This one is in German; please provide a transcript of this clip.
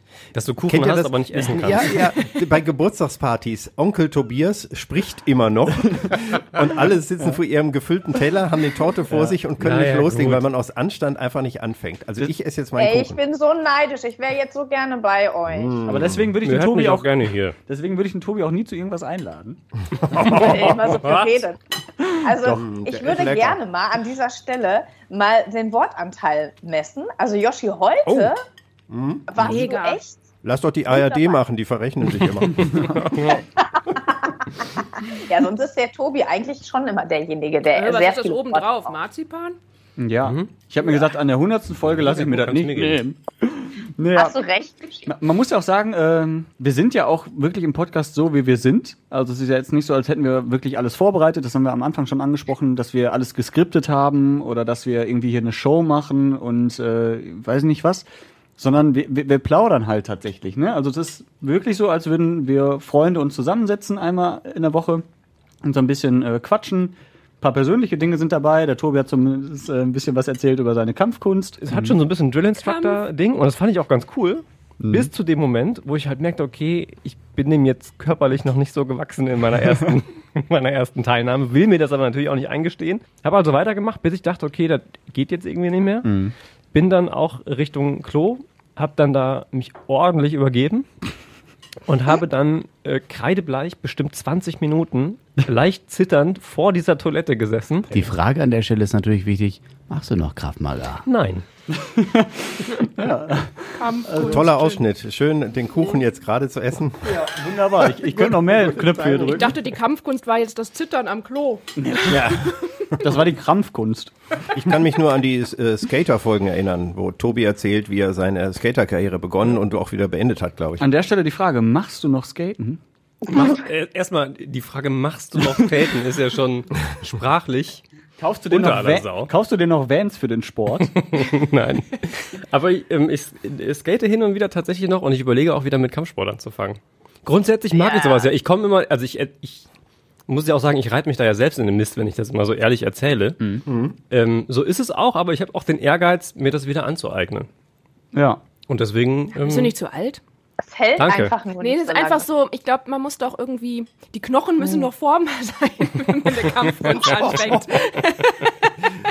Dass du Kuchen Kennt ihr hast, das? aber nicht essen Ja, kannst. ja, bei Geburtstagspartys. Onkel Tobias spricht immer noch und alle sitzen vor ihrem gefüllten Teller, haben die Torte vor Ja. sich und können Ja, nicht ja, loslegen, gut. weil man aus Anstand einfach nicht anfängt. Also ich esse jetzt meinen Ey, ich Kuchen. bin so neidisch. Ich wäre jetzt so gerne bei euch. Aber deswegen würde ich Wir den hätten Tobi dich auch, auch gerne hier. Deswegen würde ich den Tobi auch nie zu irgendwas einladen. Ey, mal so geredet. Also Doch, ich der würde ist lecker. gerne mal an dieser Stelle mal den Wortanteil messen. Also Yoshi, heute Hm? warst du echt Lass doch die ARD machen, die verrechnen sich immer. Ja, sonst ist der Tobi eigentlich schon immer derjenige, der was sehr ist das viel oben drauf? Marzipan? Ja. Mhm. Ich habe mir gesagt, an der 100. Folge lasse ich mir das Kannst nicht du mir geben. nehmen. Naja. Hast du recht? Ma- Man muss ja auch sagen, ähm, wir sind ja auch wirklich im Podcast so, wie wir sind. Also es ist ja jetzt nicht so, als hätten wir wirklich alles vorbereitet. Das haben wir am Anfang schon angesprochen, dass wir alles geskriptet haben oder dass wir irgendwie hier eine Show machen und äh, weiß nicht was. Sondern wir, wir, wir plaudern halt tatsächlich. Ne? Also es ist wirklich so, als würden wir Freunde uns zusammensetzen einmal in der Woche und so ein bisschen äh, quatschen. Ein paar persönliche Dinge sind dabei. Der Tobi hat zumindest äh, ein bisschen was erzählt über seine Kampfkunst. Es hat schon so ein bisschen Drill Instructor-Ding und das fand ich auch ganz cool. Bis zu dem Moment, wo ich halt merkte, okay, ich bin dem jetzt körperlich noch nicht so gewachsen in meiner ersten, in meiner ersten Teilnahme, will mir das aber natürlich auch nicht eingestehen. Habe also weitergemacht, bis ich dachte, okay, das geht jetzt irgendwie nicht mehr. Bin dann auch Richtung Klo, habe dann da mich ordentlich übergeben und habe dann äh, kreidebleich bestimmt 20 Minuten leicht zitternd vor dieser Toilette gesessen. äh, Die Frage an der Stelle ist natürlich wichtig, machst du noch Kraft Maga? Nein. Also, Toller Ausschnitt. Schön, den Kuchen jetzt gerade zu essen. Ja, wunderbar. Ich, ich könnte noch mehr Knöpfe hier drücken. Ich dachte, die Kampfkunst war jetzt das Zittern am Klo. Ja. Das war die Krampfkunst. Ich kann mich nur an die äh, Skater-Folgen erinnern, wo Tobi erzählt, wie er seine Skater-Karriere begonnen und auch wieder beendet hat, glaube ich. An der Stelle die Frage, machst du noch Skaten? Mach, äh, erstmal, die Frage, machst du noch Fäden, ist ja schon sprachlich. Kaufst du, dir Unter noch aller Va- Sau. kaufst du dir noch Vans für den Sport? Nein. Aber ähm, ich äh, skate hin und wieder tatsächlich noch und ich überlege auch wieder mit Kampfsport anzufangen. Grundsätzlich mag ich sowas ja. Ich komme immer, also ich, äh, ich muss ja auch sagen, ich reite mich da ja selbst in den Mist, wenn ich das mal so ehrlich erzähle. Mhm. Ähm, so ist es auch, aber ich habe auch den Ehrgeiz, mir das wieder anzueignen. Ja. Und deswegen. Ähm, Bist du nicht zu alt? Es hält Danke. einfach nur Nee, nicht das ist so einfach lange. so, ich glaube, man muss doch irgendwie, die Knochen müssen noch formbar sein, wenn man den Kampfkunst anfängt.